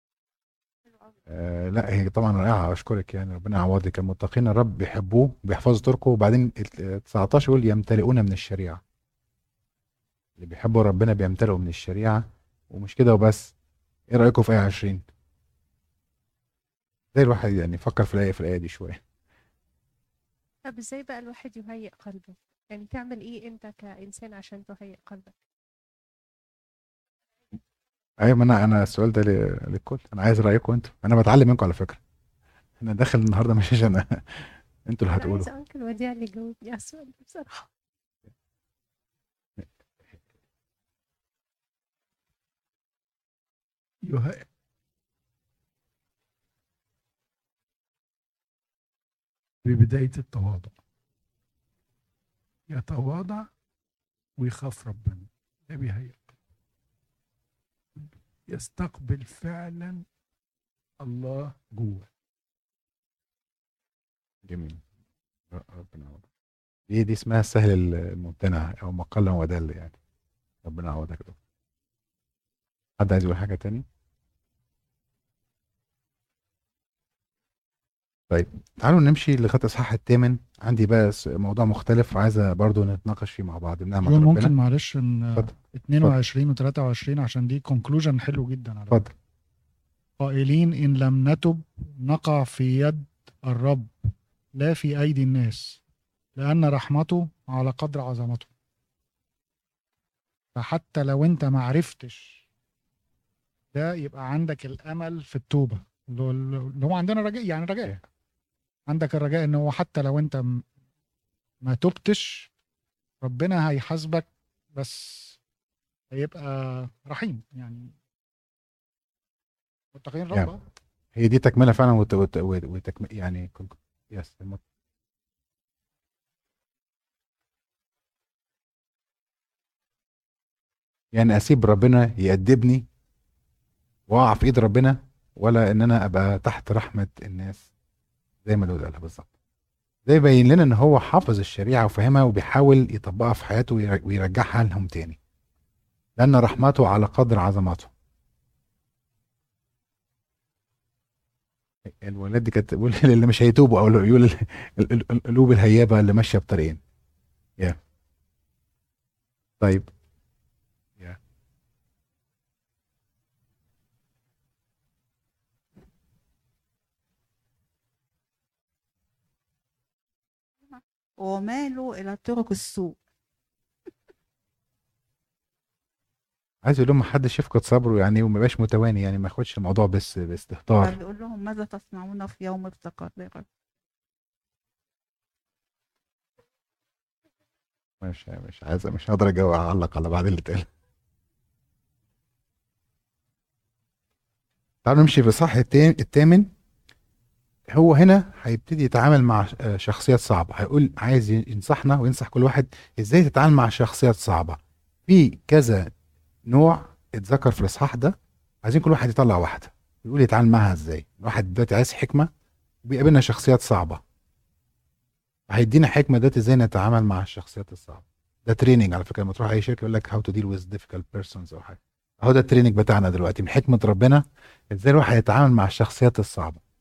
آه لا هي طبعا رائعه أشكرك يعني ربنا يعوضك. المتقين الرب بيحبوه بيحفظوا طرقه وبعدين ال 19 يقول يمتلئون من الشريعة. اللي بيحبوا ربنا بيمتلئوا من الشريعة. ومش كده وبس. إيه رأيكم في آية 20 زي الواحد يعني يفكر في الآية في الآية دي شوية. طب إزاي بقى الواحد يهيئ قلبه؟ يعني تعمل إيه أنت كإنسان عشان تهيئ قلبك؟ أيوه ما أنا أنا السؤال ده ل- للكل. أنا عايز رأيكم أنتوا. أنا بتعلم منكم على فكرة. أنا داخل النهارده مش عشان أنتوا اللي أنا هتقولوا. عايزة أنكل وديع اللي يجاوبني على السؤال ده بصراحة. يهيئ. ببداية التواضع. يتواضع ويخاف ربنا. ده بيهيئ. يستقبل فعلا الله جوه. جميل. ربنا يعوضك دي دي اسمها السهل الممتنع أو ما ودل يعني. ربنا يعوضك حد عايز يقول حاجة تاني؟ طيب تعالوا نمشي لغايه الاصحاح الثامن. عندي بقى موضوع مختلف وعايزه برضو نتناقش فيه مع بعض بنعمه ربنا ممكن معلش ان اتفضل. 22 و 23 عشان دي كونكلوجن حلو جدا على اتفضل. قائلين إن لم نتب نقع في يد الرب لا في أيدي الناس لأن رحمته على قدر عظمته. فحتى لو أنت معرفتش ده يبقى عندك الأمل في هو- اللي هو عندنا رجاء يعني رجاء. عندك الرجاء إن هو حتى لو أنت م- ما تبتش ربنا هيحاسبك بس هيبقى رحيم يعني. متقين يعني. رب هي دي تكملة فعلا وت... وت... وت... وتكم... يعني يس الم- يعني أسيب ربنا يأدبني وأقع في إيد ربنا ولا إن أنا أبقى تحت رحمة الناس؟ زي ما دول قالها بالظبط. ده يبين لنا إن هو حافظ الشريعة وفاهمها وبيحاول يطبقها في حياته وير- ويرجعها لهم تاني. لأن رحمته على قدر عظمته. الولاد دي كانت تقول اللي مش هيتوبوا أو يقول ال- ال- ال- القلوب الهيابة اللي ماشية بطريقين. يا. طيب. ومالوا إلى طرق السوء. عايز أقول لهم محدش يفقد صبره يعني وما يبقاش متواني يعني ما ياخدش الموضوع بس باستهتار. فبيقول لهم ماذا تصنعون في يوم الرب مش مش عايز مش هقدر أجاوب أعلق على بعد اللي اتقال. تعالوا نمشي في الصح الثامن. هو هنا هيبتدي يتعامل مع آه، شخصيات صعبة. هيقول عايز ينصحنا وينصح كل واحد إزاي تتعامل مع شخصيات صعبة. في كذا نوع اتذكر في الإصحاح ده. عايزين كل واحد يطلع واحدة. يقول يتعامل معاها إزاي. الواحد دلوقتي عايز حكمة وبيقابلنا شخصيات صعبة. هيدينا حكمة دلوقتي إزاي نتعامل مع الشخصيات الصعبة. ده تريننج على فكرة. لما تروح أي شركة يقول لك هاو تو ديل ويز difficult persons أو حاجة. أهو ده التريننج بتاعنا دلوقتي من حكمة ربنا إزاي الواحد يتعامل مع الشخصيات الصعبة.